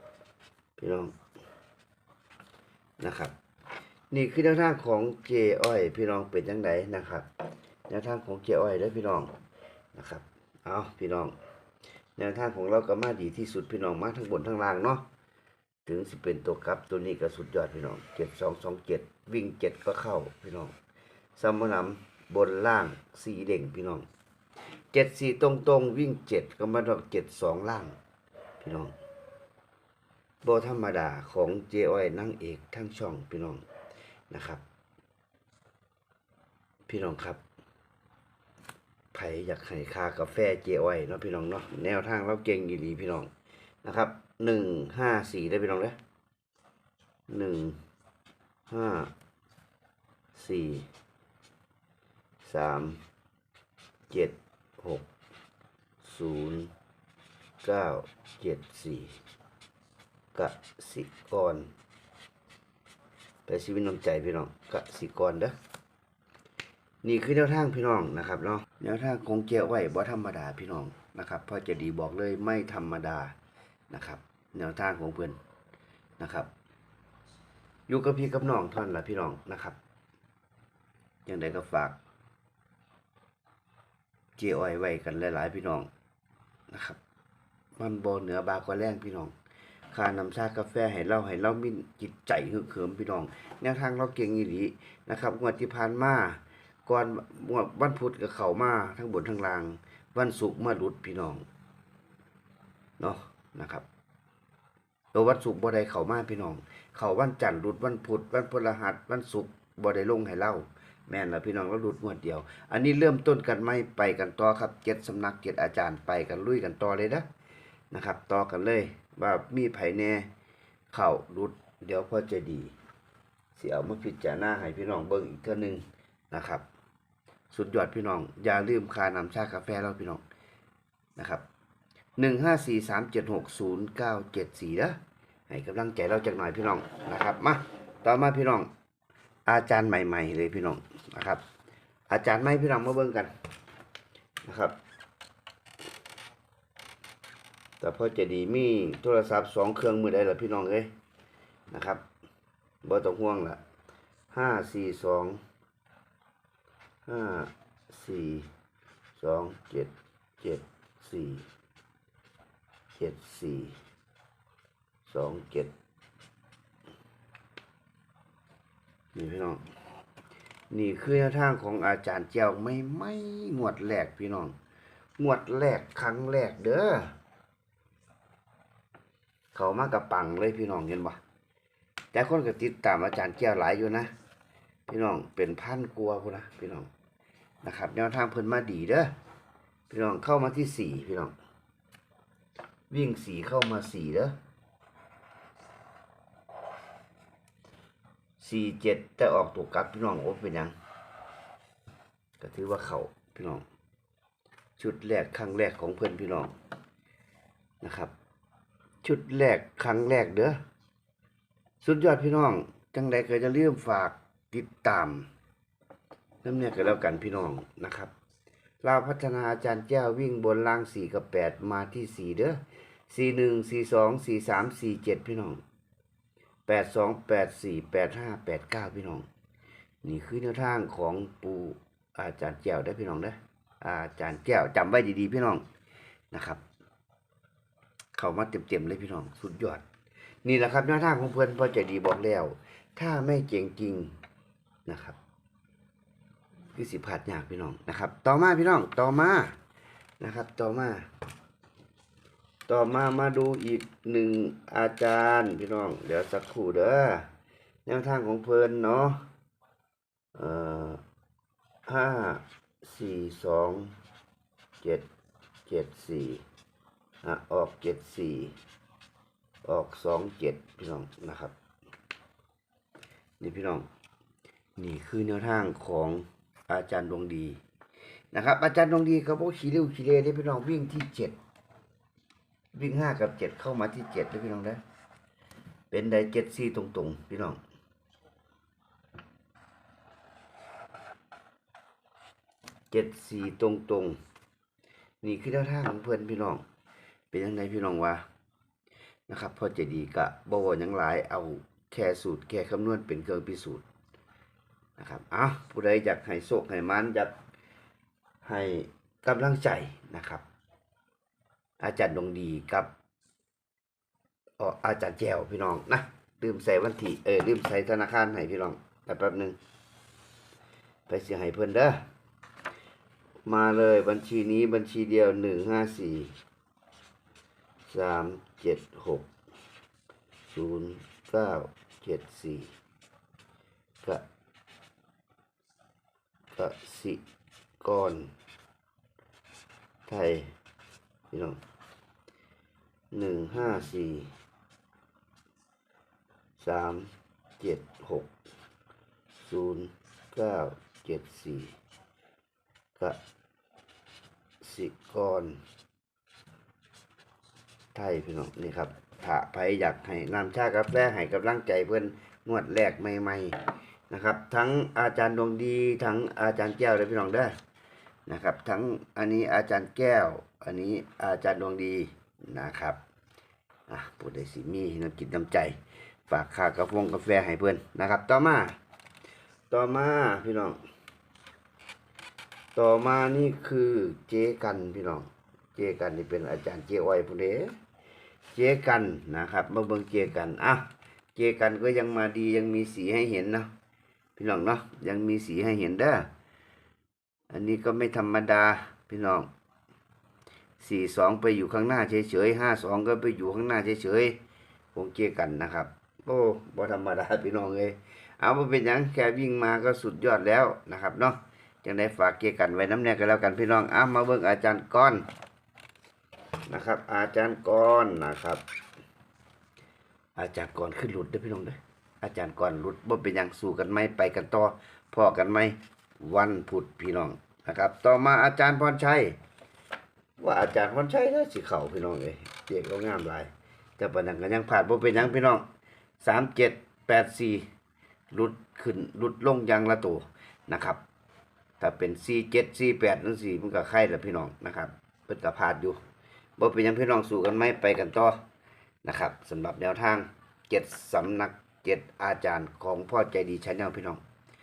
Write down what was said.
พี่น้องนะครับ นี่คือแนวทางของเจอ้อย พี่น้องเป็นยังไงนะครับแนวทางของเจอ้อยด้อพี่น้องนะครับ เอาพี่น้องแนวทางของเราก็มาดีที่สุดพี่น้องมาทั้งบนทั้งล่างเนาะ ถึงสิเป็นตัวกลับตัวนี้ก็สุดยอดพี่น้องเจ็ดสองสองเจ็ดวิ่งเจ็ดก็เข้าพี่น้องสมนำบนล่างสีเด่งพี่น้องเจ็ดสี่ตรงตรงๆวิ่งเจ็ดก็มาดอกเจ็ดสองล่าง พี่น้องโบธรรมดาของเจออยนั่งเอกทั้งช่องพี่น้องนะครับ พี่น้องครับไผอยากให้คากาแฟเจอ้อยเนาะพี่น้องเนาะแนวทางเราเก่งอีหลีพี่น้องนะครับ หนึ่งห้าสี่ได้พี่น้องเด้อหนึ่งห้าสี่สามเจ็ดหกศูนย์เก้าเจ็ดสี่กสิกรไปชีวิตน้ำใจพี่น้องกสิกรเด้อนี่คือแนวทางพี่น้องนะครับเนาะแนวทางของเจ้าไว้บ่ธรรมดาพี่น้องนะครับพ่อจะดีบอกเลยไม่ธรรมดานะครับ แนวทางของเพื่อนนะครับอยู่กับพี่กับน้องท่านละพี่น้องนะครับยังไงก็ฝากเจอ้อยไว้กันหลาย ๆ พี่น้องนะครับ มันบ่เหนือบากว่าแรงพี่น้องคานำชากาแฟให้เราให้เรามีจิตใจฮึกเหิมพี่น้อง แนวทางเราเก่งอีหลีนะครับงวดที่ผ่านมาก่อนวันพุธก็เขามาทั้งบนทั้งล่าง วันศุกร์มาหลุดพี่น้องเนาะนะครับ ตัววันศุกร์บ่ได้เข้ามาพี่น้อง เข้าวันจันทร์หลุดวันพุธวันพฤหัสวันศุกร์บ่ได้ลงให้เล่า แม่นละพี่น้องแล้วหลุดงวดเดียว อันนี้เริ่มต้นกันไม่ไปกันต่อครับเจ็ดสำนักเจ็ดอาจารย์ไปกันลุยกันต่อเลยนะนะครับ ต่อกันเลยว่ามีไผแน่เข้าหลุด เดี๋ยวพอจะดีเสิเอามาพิจารณาให้พี่น้องเบิ่งอีกเทื่อนึงนะครับ สุดยอดพี่น้อง อย่าลืมคานำชากาแฟเราพี่น้องนะครับ หนึ่งห้าสี่สามเจ็ดหกศูนย์เก้าเจ็ดสี่นะให้กำลังใจเราจากหน่อยพี่น้องนะครับมาต่อมาพี่น้อง อาจารย์ใหม่ ๆ เลยพี่น้องนะครับ อาจารย์ใหม่พี่น้องมาเบิ่งกันนะครับ แต่พอจะดีมีโทรศัพท์สองเครื่องมือได้ละพี่น้องเอ้ยนะครับเบ่ต้องห่วงละห้าสี่สองห้าสี่สองเจ็ดเจ็ดสี่ เจ็ดสี่สองเจ็ดนี่พี่น้อง นี่คือแนวทางของอาจารย์เจ้าไม่ไม่งวดแรกพี่น้องงวดแรกครั้งแรกเด้อเขามากับปังเลยพี่น้องเห็นบ่แต่คนก็ติดตามอาจารย์แก้วหลายอยู่นะพี่น้องเป็นพันกลัวพุ่นนะพี่น้องนะครับแนวทางเพิ่นมาดีเด้อพี่น้องเข้ามาที่สี่พี่น้อง วิ่งสี่เข้ามาสี่เด้อสี่เจ็ดแต่ออกตัวกลับพี่น้องโอ้เป็นยังก็ถือว่าเขาพี่น้อง ชุดแรกครั้งแรกของเพื่อนพี่น้องนะครับ ชุดแรกครั้งแรกเด้อสุดยอดพี่น้อง จังใดก็จะเริ่าลืมฝากติดตามน้ำเนี่ยก็แล้วกันพี่น้องนะครับ ลาวพัฒนาอาจารย์แก้ววิ่งบนล่างสี่กับแปดมาที่สี่เด้อสี่หนึ่งสี่สองสี่สามสี่เจ็ดพี่น้องแปดสองแปดสี่แปดห้าแปดเก้าพี่น้อง นี่คือแนวทางของปูอาจารย์แก้วได้พี่น้องเด้ออาจารย์แก้วจำไว้ดีๆพี่น้องนะครับ เข้ามาเต็มๆเลยพี่น้อง สุดยอด นี่แหละครับแนวทางของเพื่อนพอใจดีบอกแล้ว ถ้าไม่เก่งจริงนะครับ คือสิพลาดยากพี่น้องนะครับ ต่อมาพี่น้องต่อมานะครับ ต่อมา ต่อมามาดูอีกหนึ่งอาจารย์พี่น้อง เดี๋ยวสักครู่เด้อแนวทางของเพื่อนเนาะเอ่อห้าสี่สองเจ็ดเจ็ดสี่อะออกเจ็ดสี่ออกสองเจ็ดพี่น้องนะครับ นี่พี่น้อง นี่คือแนวทางของ อาจารย์ดวงดีนะครับ อาจารย์ดวงดีเขาบอกขี่เร็วขี่เร็วได้พี่น้องวิ่งที่เจ็ดวิ่งห้ากับเจ็ดเข้ามาที่เจ็ดเลยพี่น้องนะเป็นไดเจ็ดสี่ตรงๆ พี่น้องเจ็ดสี่ตรงๆนี่คือแนวทางของเพื่อนพี่น้อง เป็นยังไงพี่น้องวะนะครับพอจะดีกะบวยังหลายเอาแค่สูตรแค่คำนวณเป็นเครื่องพิสูจน์ นะครับอะผู้ใดอยากให้โชคให้มันอยากให้กำลังใจนะครับ อาจารย์ดวงดีกับอ๋ออาจารย์แจวพี่น้องนะลืมใส่วันที่เออลืมใส่ธนาคารให้พี่น้องแต่แป๊บหนึงไปเสียให้เพิ่อนเด้อมาเลยบัญชีนี้บัญชีเดียวหนึ่งห้าสี่สามเจ็ดหกศูนย์เก้าเจ็ดสี่กะ กสิกรไทยพี่น้องหนึ่งห้าสี่สามเจ็ดหกศูนย์เก้าเจ็ดสี่กสิกรไทยพี่น้องนี่ครับถ้าใครอยากให้นำชากาแฟให้กำลังใจเพื่อนงวดแรกใหม่ๆ นะครับ ทั้งอาจารย์ดวงดีทั้งอาจารย์แก้วเลยพี่น้องเด้นะครับ ทั้งอันนี้อาจารย์แก้ว อันนี้อาจารย์ดวงดีนะครับอะผู้ใดสิมีน้ำจิตน้ำใจ ฝากค่ากาแฟกาแฟให้เพื่อนนะครับ ต่อมา ต่อมาพี่น้อง ต่อมานี่คือเจกันพี่น้อง เจกันนี่เป็นอาจารย์เจอ้อยผู้เดเจกันนะครับมาเบิ่งเจกันอะเจกันก็ยังมาดียังมีสีให้เห็นเนาะ พี่น้องเนาะยังมีสีให้เห็นเด้ออันนี้ก็ไม่ธรรมดาพี่น้องสี่สองไปอยู่ข้างหน้าเฉยๆห้าสองก็ไปอยู่ข้างหน้าเฉยๆคงเจกันนะครับโอ้บ่ธรรมดาพี่น้องเลยเอามาเป็นยังแค่วิ่งมาก็สุดยอดแล้วนะครับเนาะจังได้ฝากเกียกันไว้น้ำแน่กันแล้วกันพี่น้องอ้ามาเบิ่งอาจารย์ก้อนนะครับ อาจารย์ก้อนนะครับ อาจารย์ก้อนขึ้นหลุดด้อพี่น้องเด้ อาจารย์ก้อนหลุดบ่เป็นหยังสู้กันไหมไปกันต่อพ่อกันไหมวันพุธพี่น้องนะครับ ต่อมาอาจารย์พรชัย ว่าอาจารย์พรชัยเด้อสิเข้าพี่น้องเอ้ยเด็กเรางามหลายแต่ปากันยังผ่านบ่เป็นหยังพี่น้องสามเจ็ดแปดสี่หลุดขึ้นหลุดลงยังละตัวนะครับ ถ้าเป็น C7 C8 นั่นสี่มันก็ไข่ละพี่น้องนะครับเปิดกระพาดอยู่บ่เป็นยังพี่น้องสู้กันไหมไปกันต่อนะครับสำหรับแนวทางเจ็ดสำนัก เจ็ดอาจารย์ของพ่อใจดีชาแนลพี่น้อง